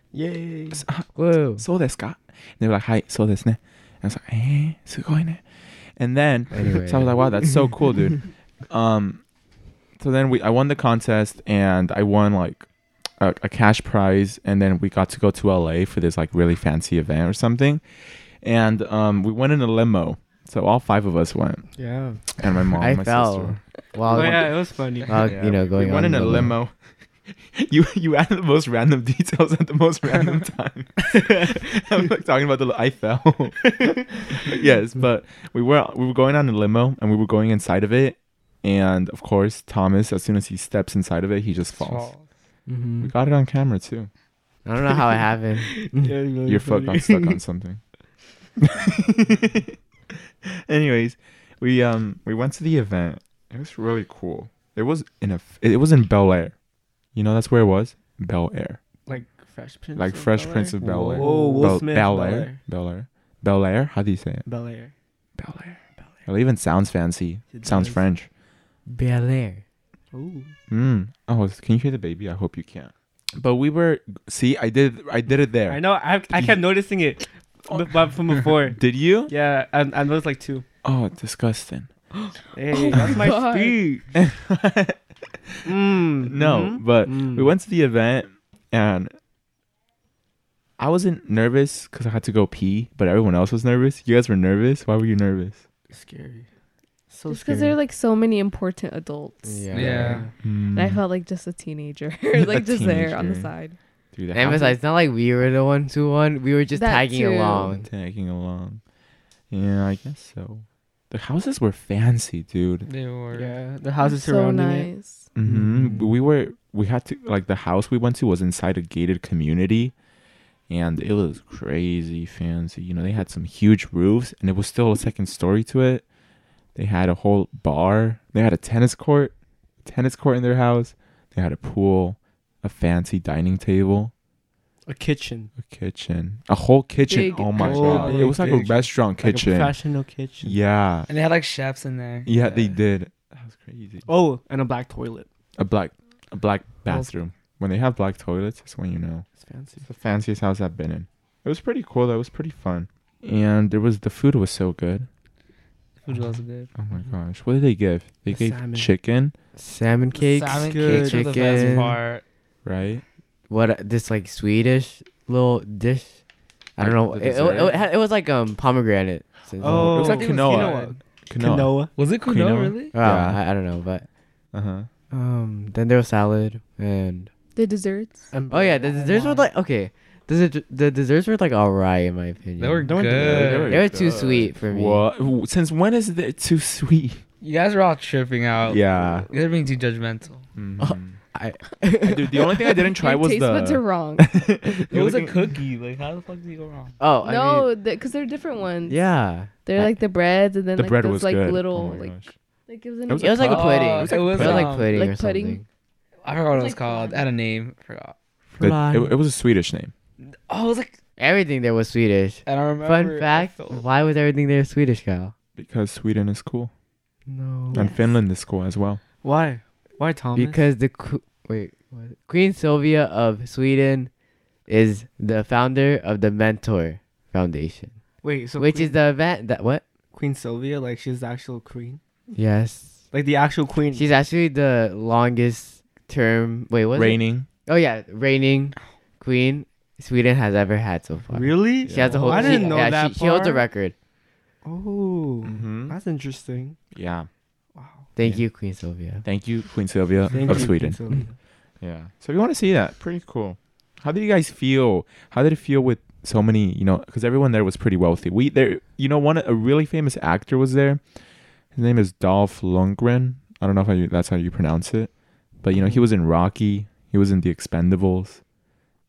Yay. Whoa. so this guy. And they were like, hi, so this. And I was like, eh, so going And then Anyway. So I was like, wow, that's so cool, dude. um, so then we, I won the contest and I won like a, a cash prize, and then we got to go to LA for this like really fancy event or something, and um, we went in a limo. So all five of us went, Yeah. and my mom, I my fell. sister. While, oh, yeah, it was funny. while Yeah, Uh, you know going we went on in a the- limo. you you added the most random details at the most random time. I'm like talking about the li- I fell. yes, but we were we were going on a limo and we were going inside of it, and of course Thomas, as soon as he steps inside of it, he just falls. False. Mm-hmm. We got it on camera too. I don't know how it happened. Your foot got stuck on something. Anyways, we um we went to the event. It was really cool. It was in a f- it was in Bel Air. You know that's where it was? Bel Air. Like Fresh Prince. Like Fresh Prince of Bel Air. Whoa, Will Bel- Smith, Bel Bel Air. Air. Bel Air. Bel Air. How do you say it? Bel Air. Bel Air. It even sounds fancy. It sounds does. French. Bel Air. Ooh. Mm. Oh, can you hear the baby? I hope you can. But we were see, I did I did it there. I know. I I kept noticing it, b- but from before. Did you? Yeah, I, I noticed like two. Oh, disgusting. Hey, that's my God. speech. Mm, No, mhm. but Mm. we went to the event and I wasn't nervous because I had to go pee, but everyone else was nervous. You guys were nervous. Why were you nervous? Scary. So Just because there are like so many important adults. Yeah. Yeah. Hmm. And I felt like just a teenager, A like just there on the teenager. side. Dude, that And besides, happened. it's not like we were the ones who won. We were just That tagging too. Oh. along. Oh, tagging along. Yeah, I guess so. The houses were fancy, dude. They were. Mm-hmm. Yeah, the houses so surrounding it. nice. hmm Mm-hmm. Mhm. We were we had to like the house we went to was inside a gated community, and it was crazy fancy. You know, they had some huge roofs, and it was still a second story to it. They had a whole bar. They had a tennis court, tennis court in their house. They had a pool, a fancy dining table, A kitchen. a kitchen, a whole kitchen. Big oh my kitchen. god, it Big was like a kitchen. restaurant kitchen. Like a professional kitchen. yeah, And they had like chefs in there. Yeah, they did. That was crazy. Oh, and a black toilet. A black, a black bathroom. When they have black toilets, that's when you know. It's fancy. It's the fanciest house I've been in. It was pretty cool. That was pretty fun. And there was the food was so good. Food was good. Oh my gosh, what did they give? They The gave salmon. chicken, Salmon The cakes. salmon good cakes were the best chicken. part. right? what uh, this like Swedish little dish. I don't know. Like It, the it, it, it was like um pomegranate. Oh. it was like It was quinoa. Quinoa. Quinoa. Was it Kuno, Quinoa? really? Oh, Yeah. I, I don't know, but Uh-huh. um, then there was salad and The desserts. oh yeah, the desserts were like okay. The des- the desserts were like alright in my opinion. They were Don't do that. They good. were- They were too good. sweet for me. What? Since when is it too sweet? You guys are all tripping out. Yeah. You're being too judgmental. Mhm. I Dude, the only thing I didn't try Your was taste buds are the. wrong. the It was only a thing- cookie. Like, how the fuck did you go wrong? oh I mean, no, because they're different ones. yeah. They're I- like the breads and then The like bread those was like good. little Oh my like gosh. like it was an It was It was like a Oh, pudding. it was, It was It was like um, pudding like or pudding? something. I forgot what it was Like called. flan. It had a name. I forgot. But it, it was a Swedish name. Oh, it was like, Everything there was Swedish. and I remember. Fun I fact: felt- Why was everything there Swedish, Kyle? Because Sweden is cool. No. And Yes. Finland is cool as well. Why? Why Thomas? Because the qu- wait, what? Queen Sylvia of Sweden is the founder of the Mentor Foundation, wait, so which Queen, is the event that what? Queen Sylvia? Like she's the actual queen, Yes, like the actual queen. she's actually the longest term. Wait, what? is it? Raining. Oh yeah, reigning queen Sweden has ever had so far. really? She has a whole. I didn't she- know yeah, that She, she holds a part. record. Oh, Mm-hmm. that's interesting. Yeah. Wow. Thank Yeah. you, Queen Sylvia. Thank you, Queen Sylvia Thank of you, Sweden. Queen Sylvia. Yeah. So if you want to see that, pretty cool. How did you guys feel? How did it feel with so many? You know, because everyone there was pretty wealthy. We there, you know, one a really famous actor was there. His name is Dolph Lundgren. I don't know if I, that's how you pronounce it, but you know, he was in Rocky. He was in The Expendables.